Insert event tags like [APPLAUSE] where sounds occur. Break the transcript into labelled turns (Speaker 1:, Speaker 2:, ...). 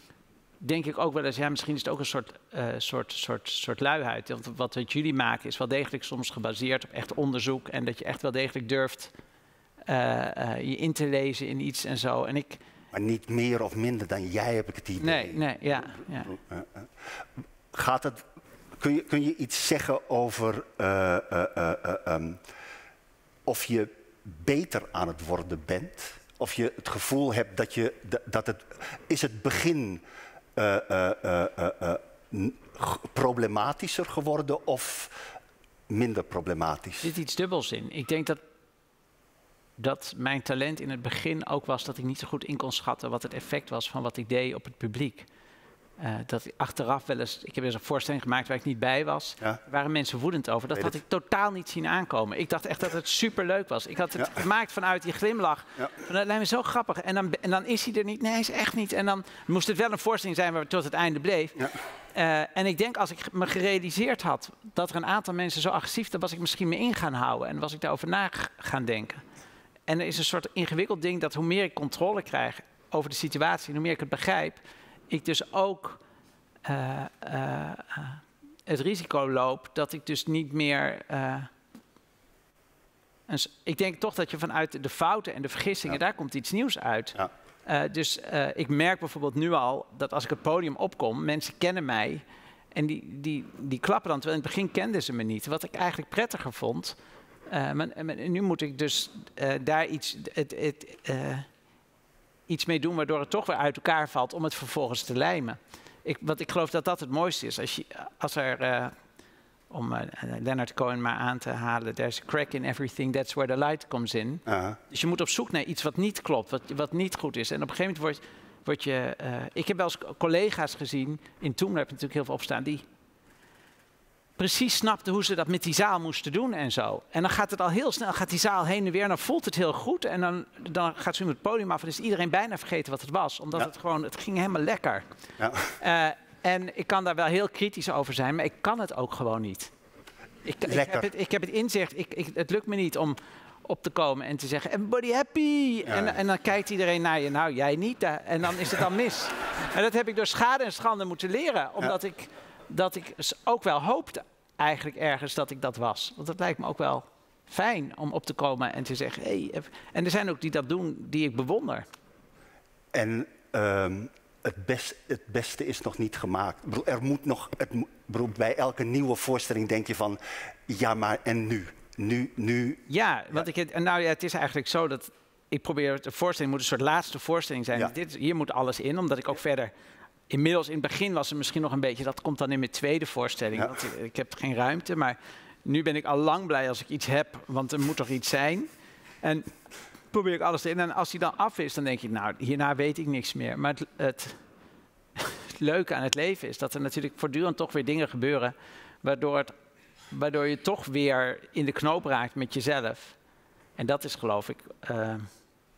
Speaker 1: denk ik ook wel eens, ja, misschien is het ook een soort, uh, soort, soort, soort luiheid. Want wat, wat jullie maken is wel degelijk soms gebaseerd op echt onderzoek. En dat je echt wel degelijk durft uh, uh, je in te lezen in iets en zo. En ik,
Speaker 2: maar niet meer of minder dan jij, heb ik het idee.
Speaker 1: Nee, nee, ja. ja.
Speaker 2: Gaat het, kun, je, kun je iets zeggen over um, of je beter aan het worden bent? Of je het gevoel hebt dat je dat het is het begin uh, problematischer geworden of minder problematisch? Er
Speaker 1: zit iets dubbels in. Ik denk dat, dat mijn talent in het begin ook was dat ik niet zo goed in kon schatten wat het effect was van wat ik deed op het publiek. Uh, dat ik achteraf wel eens, ik heb eens een voorstelling gemaakt waar ik niet bij was. Ja. waren mensen woedend over. Dat had ik totaal niet zien aankomen. Ik dacht echt dat het superleuk was. Ik had het gemaakt vanuit die glimlach. Ja. Dat lijkt me zo grappig. En dan, en dan is hij er niet. Nee, hij is echt niet. En dan moest het wel een voorstelling zijn waar we tot het einde bleef. Ja. Uh, en ik denk als ik me gerealiseerd had dat er een aantal mensen zo agressief, dan was ik misschien me in gaan houden. En was ik daarover na gaan denken. En er is een soort ingewikkeld ding dat hoe meer ik controle krijg over de situatie, hoe meer ik het begrijp, ik dus ook uh, uh, het risico loop dat ik dus niet meer. Ik denk toch dat je vanuit de fouten en de vergissingen, daar komt iets nieuws uit. Ja. Dus ik merk bijvoorbeeld nu al dat als ik het podium opkom, mensen kennen mij. En die, die, die klappen dan, terwijl in het begin kenden ze me niet. Wat ik eigenlijk prettiger vond. Uh, maar, maar, nu moet ik dus daar iets, het, het, iets mee doen waardoor het toch weer uit elkaar valt om het vervolgens te lijmen. Ik, want ik geloof dat dat het mooiste is. Als, je, als er om uh, Leonard Cohen maar aan te halen. There's a crack in everything, that's where the light comes in. Dus je moet op zoek naar iets wat niet klopt, wat, wat niet goed is. En op een gegeven moment word, word je... Uh, ik heb wel eens collega's gezien, in Toen heb je natuurlijk heel veel opstaan, die precies snapten hoe ze dat met die zaal moesten doen en zo. En dan gaat het al heel snel, gaat die zaal heen en weer en dan voelt het heel goed. En dan, dan gaat ze met het podium af en is iedereen bijna vergeten wat het was. Omdat het gewoon, het ging helemaal lekker. Ja. Uh, en ik kan daar wel heel kritisch over zijn, maar ik kan het ook gewoon niet. Ik, ik, heb, het, ik heb, het, inzicht, ik, ik, het lukt me niet om op te komen en te zeggen, everybody happy. En, en, dan kijkt iedereen naar je, nou jij niet. En dan is het dan mis. [LAUGHS] en dat heb ik door schade en schande moeten leren. Omdat ik, dat ik ook wel hoopte eigenlijk ergens dat ik dat was. Want dat lijkt me ook wel fijn om op te komen en te zeggen, hey, en er zijn ook die dat doen die ik bewonder.
Speaker 2: En ehm, het, best, het beste is nog niet gemaakt. Er moet nog, het, bij elke nieuwe voorstelling denk je van, ja maar en nu? Nu, nu.
Speaker 1: Ja, want Ik, nou ja, het is eigenlijk zo dat ik probeer, de voorstelling moet een soort laatste voorstelling zijn. Dit, hier moet alles in, omdat ik ook verder inmiddels in het begin was het misschien nog een beetje, dat komt dan in mijn tweede voorstelling. Want ik heb geen ruimte, maar nu ben ik al lang blij als ik iets heb, want er moet toch iets zijn. En probeer ik alles in. En als die dan af is, dan denk je, nou, hierna weet ik niks meer. Maar het, het, leuke aan het leven is dat er natuurlijk voortdurend toch weer dingen gebeuren, waardoor, het, waardoor je toch weer in de knoop raakt met jezelf. En dat is geloof ik, uh,